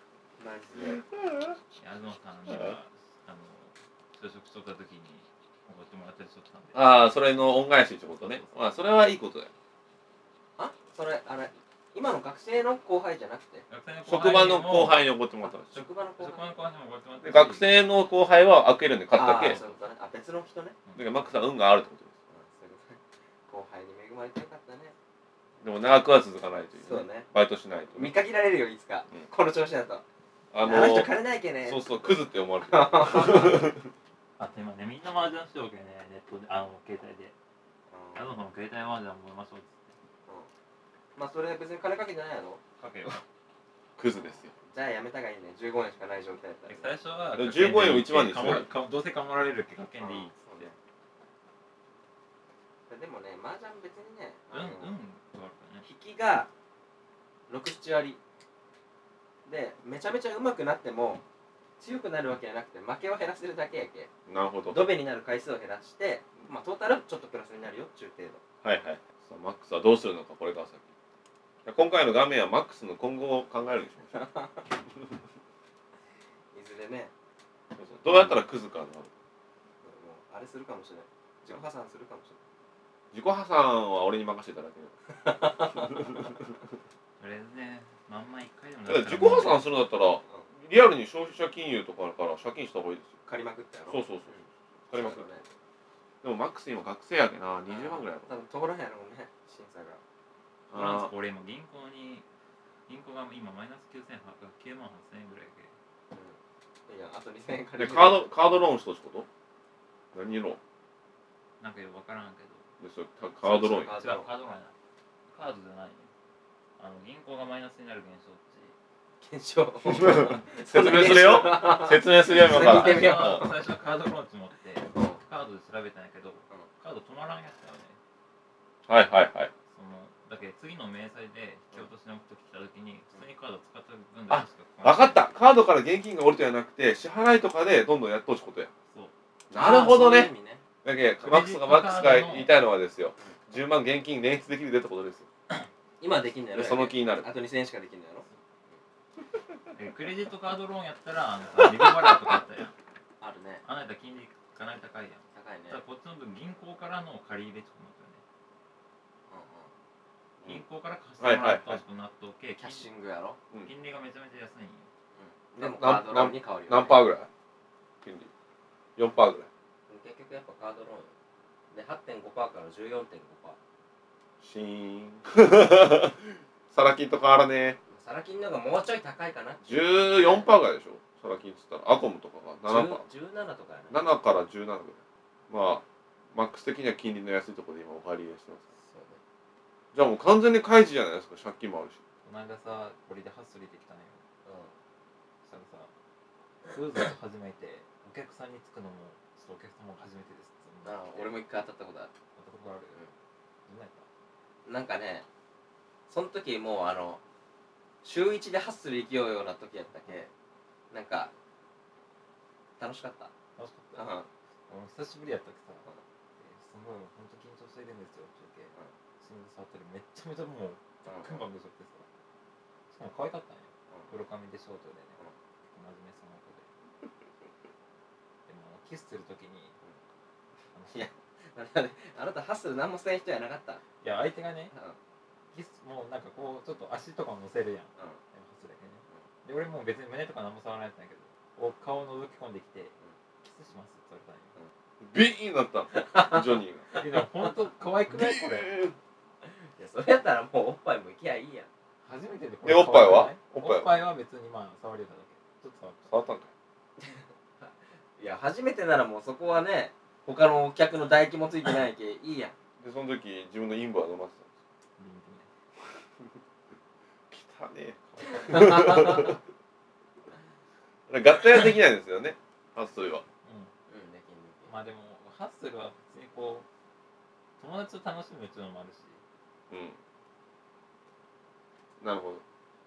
マジで東さんにはあの朝食取った時におごってもらったりしとったんでああ、それの恩返しってことね。まあ、それはいいことだよ。あそれあれ今の学生の後輩じゃなくて学生職場のに後も輩に怒ってもらったわけでしょ職場の後職場輩の後輩にもおごってもらってでるし学生の後輩はアクエルンで買ったあっあけ。ーだそういうことねあ別の人ねからマックスは運があるってことでうんそういうことね後輩に恵まれてよかったねす。でも長くは続かないという,、そうねバイトしないと、見限られるよいつか、うんこの調子だとああのの人金ないけねそうそう、クズって思われて る。あと今ねみんな麻雀しようけどねネットであの携帯でうんあのの携帯麻雀覚えましょうっつっまあそれ別に金かけてないやろてかけようクズですよ。じゃあやめたがいいね15円しかない状態だったらね最初はでも15円を一番にするかもかもどうせかもられるって賭けんでいいっつそうってねでもね麻雀別にね、うんあうんのとかあるからね引きが67割でめちゃめちゃ上手くなっても強くなるわけじゃなくて負けを減らせるだけやけなるほど。ドベになる回数を減らして、まあ、トータルちょっとプラスになるよっちゅう程度はいはい。さあマックスはどうするのか、これから先。いや今回の画面はマックスの今後を考えるでしょう。いずれねそうそうどうやったらクズかなる。もうあれするかもしれない自己破産するかもし自れない己破産は俺に任せていただければ。とりあえずねまんま一回でもだから自己破産産するんだったら、リアルに消費者金融とかから借金した方がいいですよ。借りまくったやろそうそうそう借りまくるそうだねでもマックス今学生やけな、20万ぐらいやろ。多分通らんやろうね審査があ俺今銀行に銀行が今マイナス9800 9万8000円ぐらいでうんいやあと2000ー円で借りるカードカードローンしとしこと何ローンなんかよくわからんけどでそれカカードローンやカード違うローンカードがないカードじゃないよあの銀行がマイナスになる現象って検証 説明する よう説明するよ今か見て最らみよ初は最初はカードローンチ持ってんカードで調べたんやけどカード止まらんやったよねはいはいはいそのだけど次の明細で引き落としのとき来たときに普通にカード使った分あだけしか来ない分かったカードから現金が降りてじゃなくて支払いとかでどんどんやっとうしことやそうなるほどあーねそういう意味ねだけクレジットマックスがマックスカードがの言いたいのはですよ10万現金捻出できるでってことですよ今できんのやろでその気になるあと2000円しかできんのやろえクレジットカードローンやったらあのさリボ払いとかあったやんあるねあなた金利かなり高いやん高いねただこっちの分銀行からの借り入れとかもあうんるよね銀行から貸してもらったとなっとけうんキャッシ金ングやろ金利がめちゃめちゃ安いんようんでもカなードローンに変わるよね何パーぐらい金利4パーぐらい結局やっぱカードローンよで8.5%から14.5%シーンサラ金と変わらねえサラ金の方がもうちょい高いかな14%ぐらいでしょサラ金っつったらアコムとかが7% 10 17とかやな7から17ぐらいまあマックス的には金利の安いところで今お借り入れしてますそうねじゃあもう完全に開示じゃないですか借金もあるしこの間さこれでハッスル行ってきたのよそうんしたらさフーズを始めてお客さんにつくのもちょっとお客様も初めてですって言あ俺も一回当たったことあっるたことあるどんなやったなんかねその時もうあの週一でハッスル生きようような時やったけなんか楽しかった楽しかったう俺ん も久しぶりやったけどさえすごい本当緊張してるんですよ中継心臓触ったりめっちゃめちゃもうクンバンでしょってさしかも可愛かったんよ黒髪でショートでね、うん真面目そうな子 ででもあのキスするときに、あのいやあれあなたハッスル何もせん人やなかったうんいや相手がねうキんスもうなんかこうちょっと足とかも乗せるやんでもそれだけねで俺もう別に胸とか何も触らないんだけどお顔を覗き込んできて、キスしますって言われたんよビーンなったのジョ ニーがえでも本当可愛くないこれビーンいやそれやったらもうおっぱいも行きゃいいやん初めてでこでれおっぱいは可愛くおっないぱいはおっぱいは別にまあ触れただけちょっと触った触ったんかいや初めてならもうそこはね他のお客の唾液もついてない けいいやんいでその時自分の陰部は飲ませビンビンでたんです 汚ねえ合体はできないんですよねハッスルはうんうんできんできんまあでもハッスルは別にこう友達と楽しむっていうのもあるしうん。なるほど。